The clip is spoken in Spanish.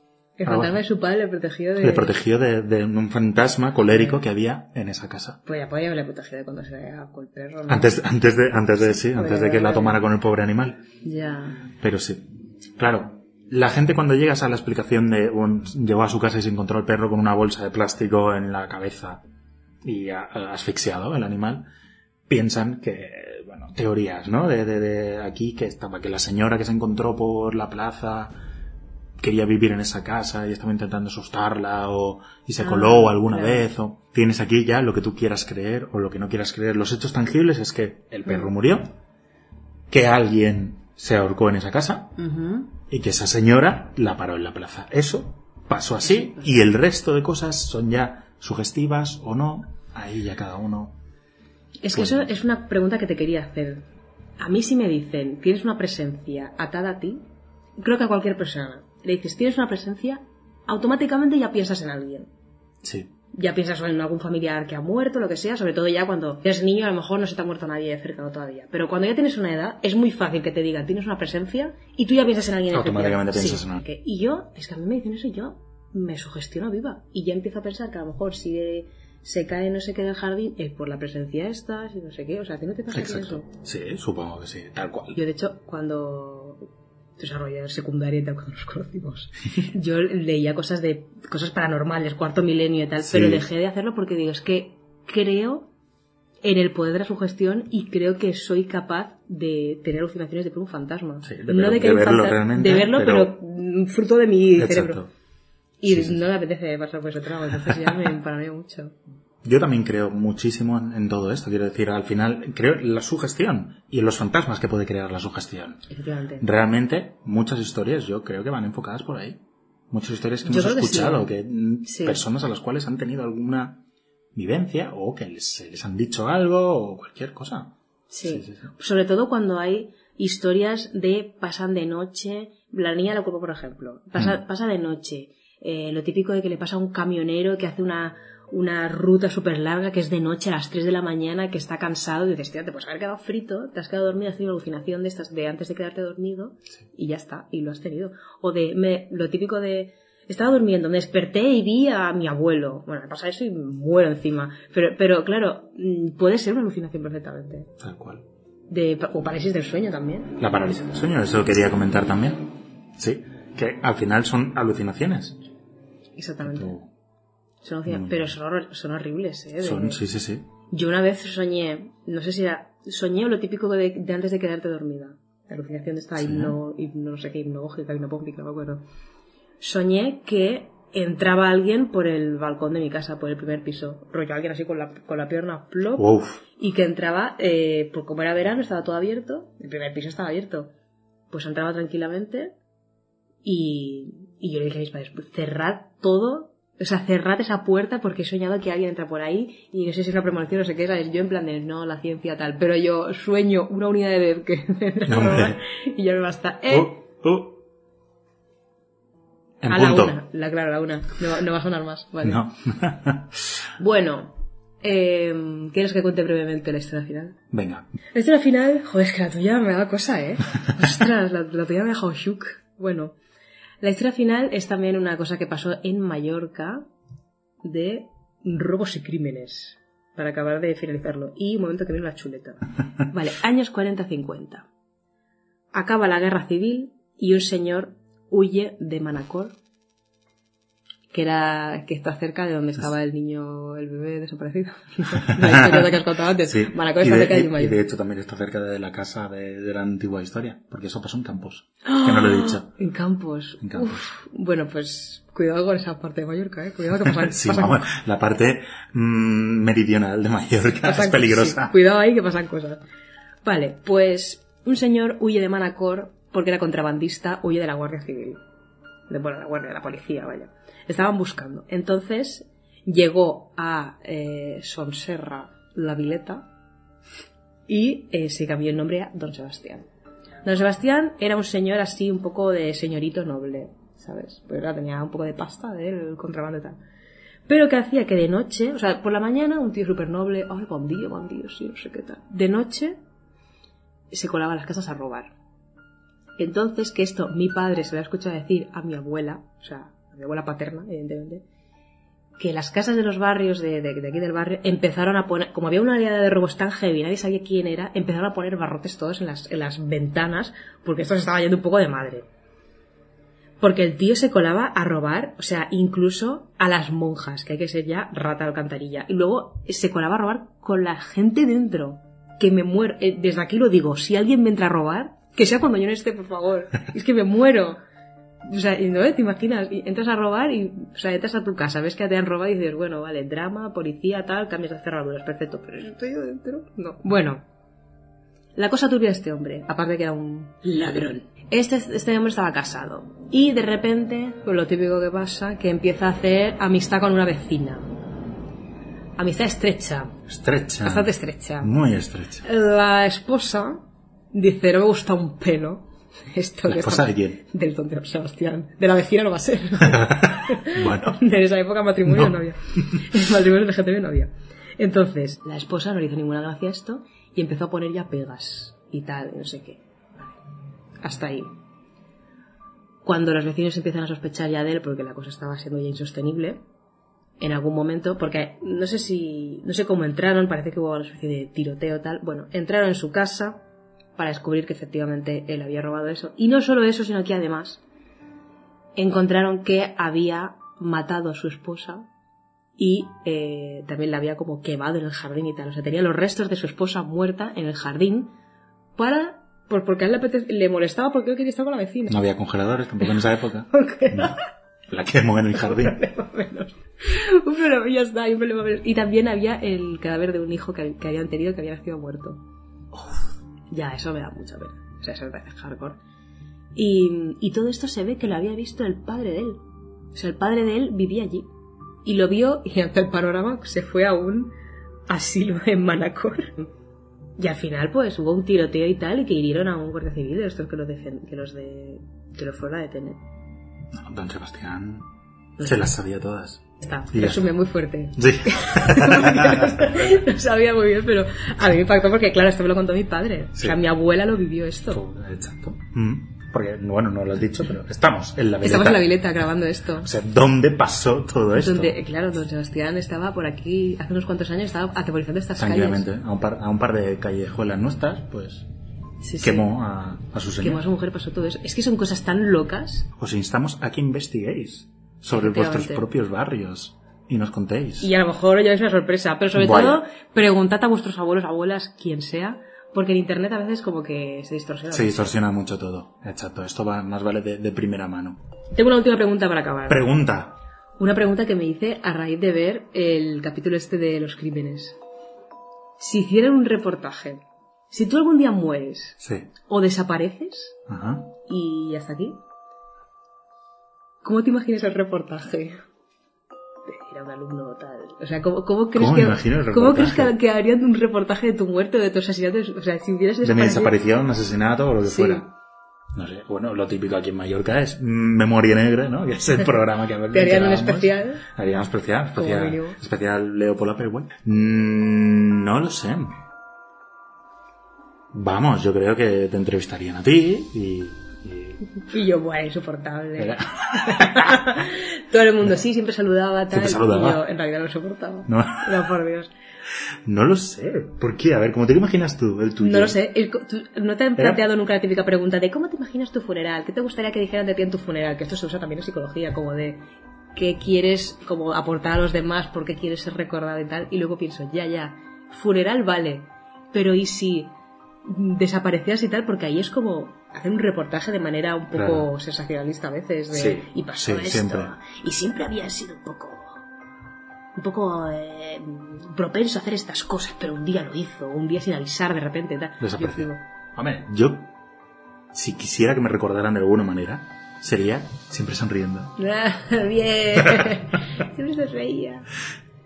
El Ah, fantasma bueno. de su padre le protegió de... Le protegió de, de un fantasma colérico que había en esa casa. Pues ya podía haberle protegido de cuando se le haga con el perro. ¿no? Antes, antes de, antes de, sí, antes de que la tomara con el pobre animal. Ya. Pero sí. Claro, la gente cuando llegas a la explicación de un, llegó a su casa y se encontró al perro con una bolsa de plástico en la cabeza y a- a- asfixiado el animal, piensan que, bueno, teorías, ¿no? De, de- de aquí que estaba, que la señora que se encontró por la plaza quería vivir en esa casa y estaba intentando asustarla o y se Ah, coló alguna claro. vez o tienes aquí ya lo que tú quieras creer o lo que no quieras creer. Los hechos tangibles es que el perro murió, que alguien se ahorcó en esa casa Ujú. y que esa señora la paró en la plaza. Eso pasó así y el resto de cosas son ya sugestivas o no, ahí ya cada uno. Es que Pues- eso es una pregunta que te quería hacer. A mí si me dicen, tienes una presencia atada a ti, creo que a cualquier persona, le dices, tienes una presencia, automáticamente ya piensas en alguien. Sí, Ya piensas en algún familiar que ha muerto, lo que sea, sobre todo ya cuando eres niño, a lo mejor no se te ha muerto nadie de cerca todavía. Pero cuando ya tienes una edad, es muy fácil que te digan, tienes una presencia, y tú ya piensas en alguien. en Automáticamente especial. piensas en que- alguien. Y yo, es que a mí me dicen eso y yo me sugestiono viva. Y ya empiezo a pensar que a lo mejor si eh, se cae no sé qué del jardín es por la presencia esta, si no sé qué. O sea, ¿a ti no te pasa a ti exacto. eso? Sí, supongo que sí, tal cual. Yo, de hecho, cuando desarrollé el secundario y tal, cuando nos conocimos, yo leía cosas de cosas paranormales, cuarto milenio y tal, Sí. pero dejé de hacerlo porque digo, es que creo en el poder de la sugestión y creo que soy capaz de tener alucinaciones de ver un fantasma. Sí, de ver- de hay un verlo fantasma- realmente, De verlo, pero, pero- mm, fruto de mi cerebro. Exacto. Y Sí, sí, no me apetece pasar por ese trago, entonces ya me paranoia mucho. Yo también creo muchísimo en, en todo esto. Quiero decir, al final, creo en la sugestión y en los fantasmas que puede crear la sugestión. Efectivamente. Realmente, muchas historias yo creo que van enfocadas por ahí. Muchas historias que Yo hemos creo que sí. escuchado, que, mm, Sí. personas a las cuales han tenido alguna vivencia o que les- se les han dicho algo o cualquier cosa. Sí. Sí, sí, sí. Sobre todo cuando hay historias de pasan de noche. La niña la culpa, por ejemplo. Pasa, Mm. pasa de noche. Eh, lo típico de que le pasa a un camionero que hace una, una ruta súper larga que es de noche a las 3 de la mañana, que está cansado y dices, "Tía, te puedes haber quedado frito, te has quedado dormido, has tenido una alucinación de estas de antes de quedarte dormido y ya está, y lo has tenido. O de me- lo típico de estaba durmiendo, me desperté y vi a mi abuelo. Bueno, me pasa eso y muero encima. Pero, pero claro, mm, puede ser una alucinación perfectamente. Tal cual. De, pa- o parálisis del sueño también. La parálisis del sueño, eso quería comentar también. Sí, que al final son alucinaciones. Exactamente. Tú- Son alucina- Muy pero bien. son, horror- son horribles, ¿eh? De- Mm. Son, sí, sí, sí. Yo una vez soñé, no sé si era, soñé lo típico de, de antes de quedarte dormida. La alucinación de esta Sí. hipno, hipno- no sé qué, hipnológica, hipnopómpica, no me acuerdo. Soñé que entraba alguien por el balcón de mi casa, por el primer piso. Rollo alguien así con la, con la pierna plop. Uf, y que entraba, eh, pues como era verano, estaba todo abierto, el primer piso estaba abierto, pues entraba tranquilamente y, y yo le dije a mis padres, cerrad todo, o sea, cerrad esa puerta porque he soñado que alguien entra por ahí y no sé si es una premonición o no sé qué, ¿sabes? Yo en plan de, no, la ciencia tal, pero yo sueño una unidad de vez que entra por Hombre. y ya me basta. ¡Eh! Uh, uh. En a punto. la una, la, claro, a la una, no, no va a sonar más, vale. No. Bueno, em, ¿quieres que cuente brevemente la historia final? Venga. Esta la final, joder, es que la tuya me da cosa, ¿eh? Ostras, la, la tuya me ha dejado shook. Bueno, la historia final es también una cosa que pasó en Mallorca de robos y crímenes, para acabar de finalizarlo. Y un momento que viene la chuleta. Vale, años 40-50. Acaba la guerra civil y un señor huye de Manacor, que era que está cerca de donde estaba el niño, el bebé desaparecido. la historia que has contado antes. Sí. Manacor y, está cerca de de, y- Yumayo. y de hecho también está cerca de la casa de, de la antigua historia, porque eso pasó en Campos. ¡Ah! Que no lo he dicho. En Campos. En Campos. Uf, bueno, pues cuidado con esa parte de Mallorca, ¿eh? Cuidado que pasan, Sí, pasan- vamos, la parte mm, meridional de Mallorca pasan- es peligrosa. sí, cuidado ahí que pasan cosas. Vale, pues un señor huye de Manacor porque era contrabandista, huye de la Guardia Civil. De, bueno, la Guardia, de la Policía, vaya. Le Estaban buscando. Entonces llegó a eh, Sonserra la Vileta y eh, se cambió el nombre a Don Sebastián. Don Sebastián era un señor así, un poco de señorito noble, ¿sabes? Pues era- tenía un poco de pasta del contrabando y tal. Pero que hacía que de noche, o sea, por la mañana un tío súper noble, ay, bandillo, bandillo, sí, no sé qué tal. De noche se colaba a las casas a robar. Entonces, que esto mi padre se lo ha escuchado decir a mi abuela, o sea, a mi abuela paterna, evidentemente, que las casas de los barrios de, de- de aquí del barrio empezaron a poner, como había una oleada de robos tan heavy, nadie sabía quién era, empezaron a poner barrotes todos en las, en las ventanas, porque esto se estaba yendo un poco de madre. Porque el tío se colaba a robar, o sea, incluso a las monjas, que hay que ser ya rata de alcantarilla. Y luego se colaba a robar con la gente dentro. Que me muero. Eh, Desde aquí lo digo, si alguien me entra a robar, que sea cuando yo no esté, por favor. Es que me muero. O sea, y no te imaginas, y entras a robar y, o sea, entras a tu casa, ves que te han robado y dices, bueno, vale, drama, policía, tal, cambias de cerraduras, perfecto, pero si estoy yo dentro, no. Bueno, la cosa turbia de este hombre, aparte de que era un ladrón. Este, este hombre estaba casado. Y de repente, pues lo típico que pasa, que empieza a hacer amistad con una vecina. Amistad estrecha, Ah. Estrecha. bastante estrecha. Muy estrecha. La esposa dice, no me gusta un pelo. Esto ¿La que esposa está- de quién? Del don de Sebastián. De la vecina no va a ser. bueno. De esa época matrimonio no, No. había. matrimonio LGTB no había. Entonces, la esposa no le hizo ninguna gracia a esto y empezó a poner ya pegas y tal, y no sé qué. Vale. Hasta ahí. Cuando los vecinos empiezan a sospechar ya de él porque la cosa estaba siendo ya insostenible, en algún momento, porque no sé si, no sé cómo entraron, parece que hubo una especie de tiroteo tal. Bueno, entraron en su casa para descubrir que efectivamente él había robado eso. Y no solo eso, sino que además encontraron que había matado a su esposa y eh, también la había como quemado en el jardín y tal. O sea, tenía los restos de su esposa muerta en el jardín para... Pues porque a él le, apete- le molestaba porque él quería estar con la vecina. No había congeladores tampoco en esa época. Porque- No. La quemó en el jardín. menos. Un problema, ya está, hay un problema menos. Y también había el cadáver de un hijo que, que habían tenido que había nacido muerto. ya, eso me da mucha pena. O sea, eso me parece hardcore. Y, y todo esto se ve que lo había visto el padre de él. O sea, el padre de él vivía allí. Y lo vio y ante el panorama se fue a un asilo en Manacor. Y al final, pues, hubo un tiroteo y tal, y que hirieron a un guardia civil de estos que los, defen- que los de... que los fueron a detener. No, don Sebastián se las sabía todas. Está, Y ya resume está. muy fuerte. Sí. lo sabía muy bien, pero a mí me impactó porque, claro, esto me lo contó mi padre. O sea, Sí. mi abuela lo vivió esto. Exacto. Mm. Porque, bueno, no lo has dicho, pero estamos en la vileta. Estamos en la vileta grabando esto. O sea, ¿dónde pasó todo esto? Donde, eh, claro, don Sebastián estaba por aquí hace unos cuantos años, estaba aterrorizando estas calles. Tranquilamente. A un, par, a un par de callejuelas nuestras, pues Sí, sí. quemó a, a su Quemó señor. a su mujer, pasó todo eso. Es que son cosas tan locas. Os instamos a que investiguéis sobre vuestros Efectivamente. propios barrios y nos contéis. Y a lo mejor ya es una sorpresa, pero sobre Vaya. todo, preguntad a vuestros abuelos, abuelas, quien sea, porque en internet a veces como que se distorsiona. Se distorsiona mucho todo. Exacto. Esto va, más vale de, de primera mano. Tengo una última pregunta para acabar. Pregunta. Una pregunta que me hice a raíz de ver el capítulo este de los crímenes. Si hicieran un reportaje, si tú algún día mueres Sí. o desapareces Ajá. y hasta aquí, ¿cómo te imaginas el reportaje? Era un alumno tal. O sea, ¿cómo, cómo crees ¿Cómo me que imagino el cómo crees reportaje? que, que harían un reportaje de tu muerte o de tu asesinato? O sea, si hubieras De mi desaparecido. desaparición, asesinato o lo que Sí. fuera. No sé, bueno, lo típico aquí en Mallorca es mm, Memoria Negra, ¿no? Que es el programa que Te harían un grabamos. especial. Harían un especial, Como especial, mínimo. especial Leo Polaperway. Mm, no lo sé. Vamos, yo creo que te entrevistarían a ti y... y- Y yo, buah, insoportable. Era- Todo el mundo sí, siempre saludaba, tal. Siempre saludaba. Y yo en realidad lo soportaba. No. no por Dios. No lo sé. ¿Por qué? A ver, ¿cómo te lo imaginas tú el tuyo? ¿Eh? No lo sé. el co- tú- ¿No te han planteado nunca la típica pregunta de cómo te imaginas tu funeral? ¿Qué te gustaría que dijeran de ti en tu funeral? Que esto se usa también en psicología, como de qué quieres como aportar a los demás, por qué quieres ser recordado y tal. Y luego pienso, ya, ya, funeral vale, pero ¿y si desaparecías y tal? Porque ahí es como hacer un reportaje de manera un poco Claro. sensacionalista a veces. De, Sí, y pasó sí, esto. siempre. Y siempre había sido un poco un poco eh, propenso a hacer estas cosas, pero un día lo hizo, un día sin avisar de repente. Tal. Desapareció. Yo digo, Hombre, yo, si quisiera que me recordaran de alguna manera, sería siempre sonriendo. "Ah, bien, siempre se reía.